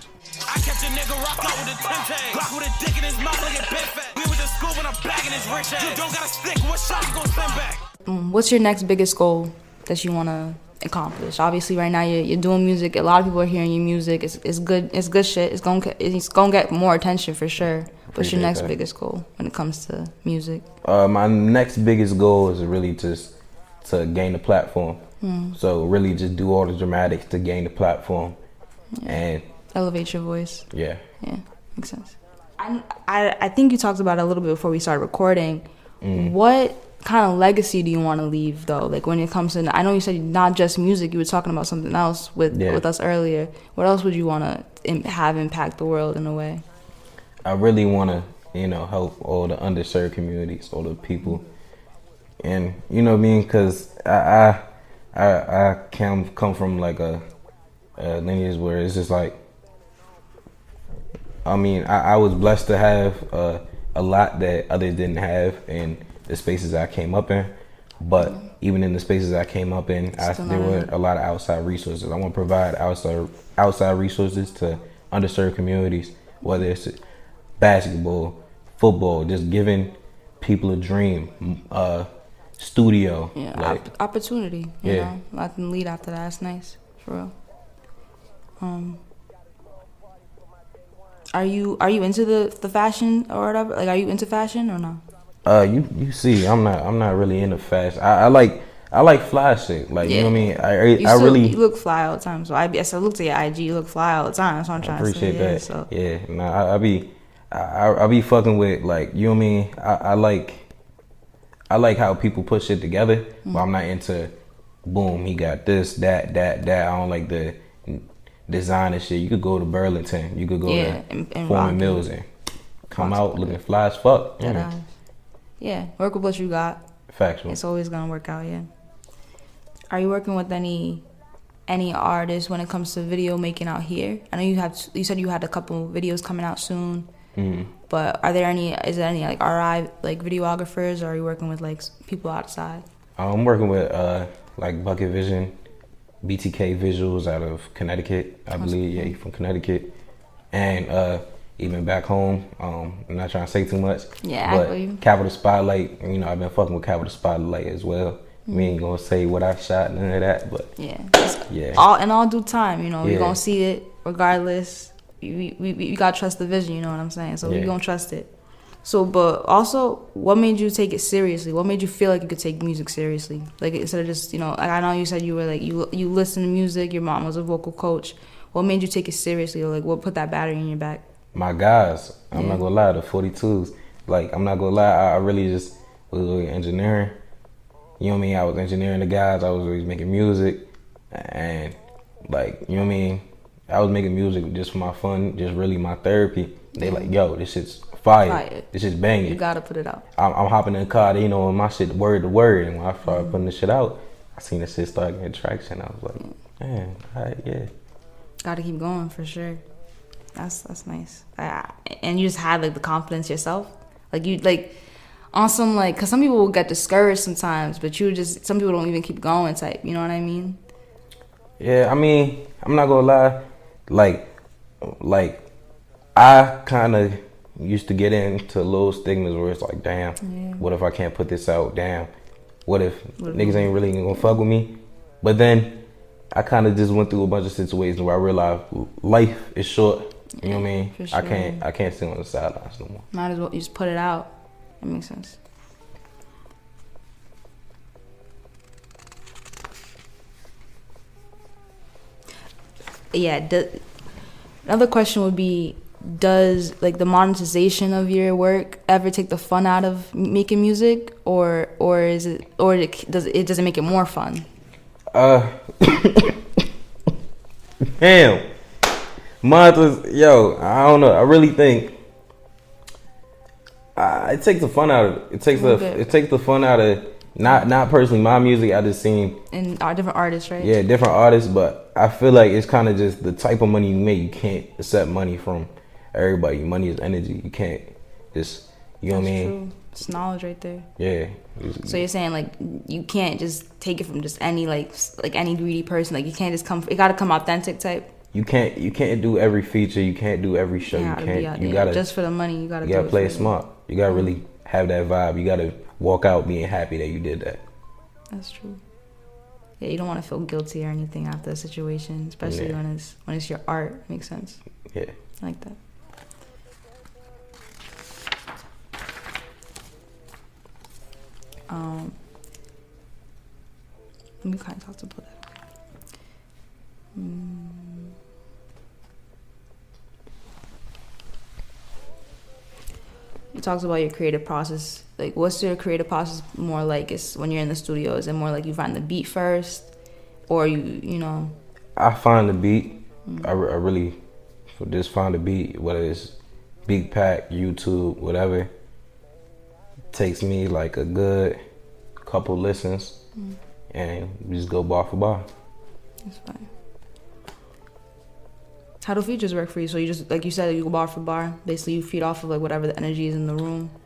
I catch a nigga rock out with a 10 tag. Glock with a dick in his mouth like a big fat. We with the school when I'm bagging his rich ass. You don't got a stick, what shot you gon' send back? um, what's your next biggest goal that you want to accomplish obviously right now you're, you're doing music a lot of people are hearing your music it's, it's good it's good shit it's gonna it's gonna get more attention for sure what's your next that. biggest goal when it comes to music Uh, my next biggest goal is really just to gain the platform. So really just do all the dramatics to gain the platform, and elevate your voice yeah, Yeah, makes sense. I, I, I think you talked about it a little bit before we started recording. Mm. What kind of legacy do you want to leave, though? Like when it comes to, I know you said not just music. You were talking about something else with Yeah. with us earlier. What else would you want to have impact the world in a way? I really want to you know help all the underserved communities, all the people, and you know what I mean because I, I I I come come from like a, a lineage where it's just like I mean I, I was blessed to have uh, a lot that others didn't have in the spaces I came up in, but even in the spaces I came up in, I, there were a lot of outside resources. I want to provide outside outside resources to underserved communities, whether it's basketball, football, just giving people a dream, uh, studio. Yeah, like, opp- opportunity. You Yeah. know, let them lead after that. That's nice, for real. Um, are you are you into the the fashion or whatever? Like, are you into fashion or no? Uh, you you see, I'm not I'm not really into fashion. I, I like I like fly shit. Like you know what I mean. I I, You I still, really you look fly all the time. So I, I said, look to your IG. You look fly all the time. That's what I'm I trying appreciate to say. Yeah, that. so Yeah, nah, I, I be I, I be fucking with like you know what I mean. I, I like I like how people put shit together, but I'm not into boom. He got this, that, that, that. I don't like the designer shit. You could go to Burlington. You could go Yeah, to and- and Forman. Mills and come out looking fly as fuck. that Yeah. Yeah, work with what you got. factual. It's always gonna work out. Yeah. Are you working with any any artists when it comes to video making out here? I know you have. You said you had a couple videos coming out soon. Mm. But are there any? Is there any like RI like videographers, or are you working with like people outside? I'm working with uh like Bucket Vision, BTK Visuals out of Connecticut, I believe. Yeah, from Connecticut, and uh even back home. Um, I'm not trying to say too much. Yeah, I but believe. Capital Spotlight. You know, I've been fucking with Capital Spotlight as well. Mm-hmm. We ain't gonna say what I shot, none of that, but Yeah. Yeah, All in all due time, you know, Yeah. you're gonna see it regardless. We, we, we, you gotta trust the vision, you know what I'm saying? So we gonna trust it. So, but also, what made you take it seriously? What made you feel like you could take music seriously? Like instead of just, you know, like I know you said you were like you you listen to music. Your mom was a vocal coach. What made you take it seriously? Or like what put that battery in your back? my guys. I'm Yeah. not gonna lie, the 42s. Like I'm not gonna lie, I, I really just was really engineering. You know what I mean? I was engineering the guys. I was always making music, and like you know what I mean. I was making music just for my fun, just really my therapy. They like, yo, this shit's fire. Fire. This shit's You gotta put it out. I'm, I'm hopping in the car, you know, and my shit word to word. And when I started Mm-hmm. putting the shit out, I seen the shit start getting traction. I was like, man, all right, yeah. Gotta keep going for sure. That's that's nice. I, and you just had like the confidence yourself, like you like on some like because some people will get discouraged sometimes, but you just some people don't even keep going type. You know what I mean? Yeah, I mean, I'm not gonna lie. Like, like, I kind of used to get into little stigmas where it's like, damn, Yeah. what if I can't put this out? Damn, what if What niggas ain't really gonna fuck with me? But then I kind of just went through a bunch of situations where I realized life is short. You know what I mean? For I can't, I can't sit on the sidelines no more. Might as well you just put it out. That makes sense. Yeah. Do, another question would be: Does like the monetization of your work ever take the fun out of making music, or or is it or it, does it does it make it more fun? Uh, damn. Monsters, yo, I don't know. I really think uh, it takes the fun out of it. It takes the it takes the fun out of not not personally my music. I just seen And our different artists, right? yeah different artists, but I feel like it's kind of just the type of money you make. You can't accept money from everybody. Money is energy. You can't just you know That's what I mean. true. It's knowledge right there. Yeah. So you're saying like you can't just take it from just any like like any greedy person. Like you can't just come. It got to come authentic type. you can't you can't do every feature. You can't do every show. You can't. out you gotta just for the money. You gotta. You gotta play it smart. You gotta really have that vibe. You gotta walk out being happy that you did that. That's true. Yeah, you don't want to feel guilty or anything after a situation, especially Yeah. when it's when it's your art. Makes sense. Yeah. I like that. Um, me kind of talked about that. Mm. You talked about your creative process. Like, what's your creative process more like? Is when you're in the studio? Is it more like you find the beat first, or you, you know? I find the beat. Mm. I, re- I really just find the beat, whether it's Beat Pack, YouTube, whatever. Takes me like a good couple listens, Mm. and we just go bar for bar. That's fine. How do features work for you? So you just like you said, you go bar for bar. Basically, you feed off of like whatever the energy is in the room.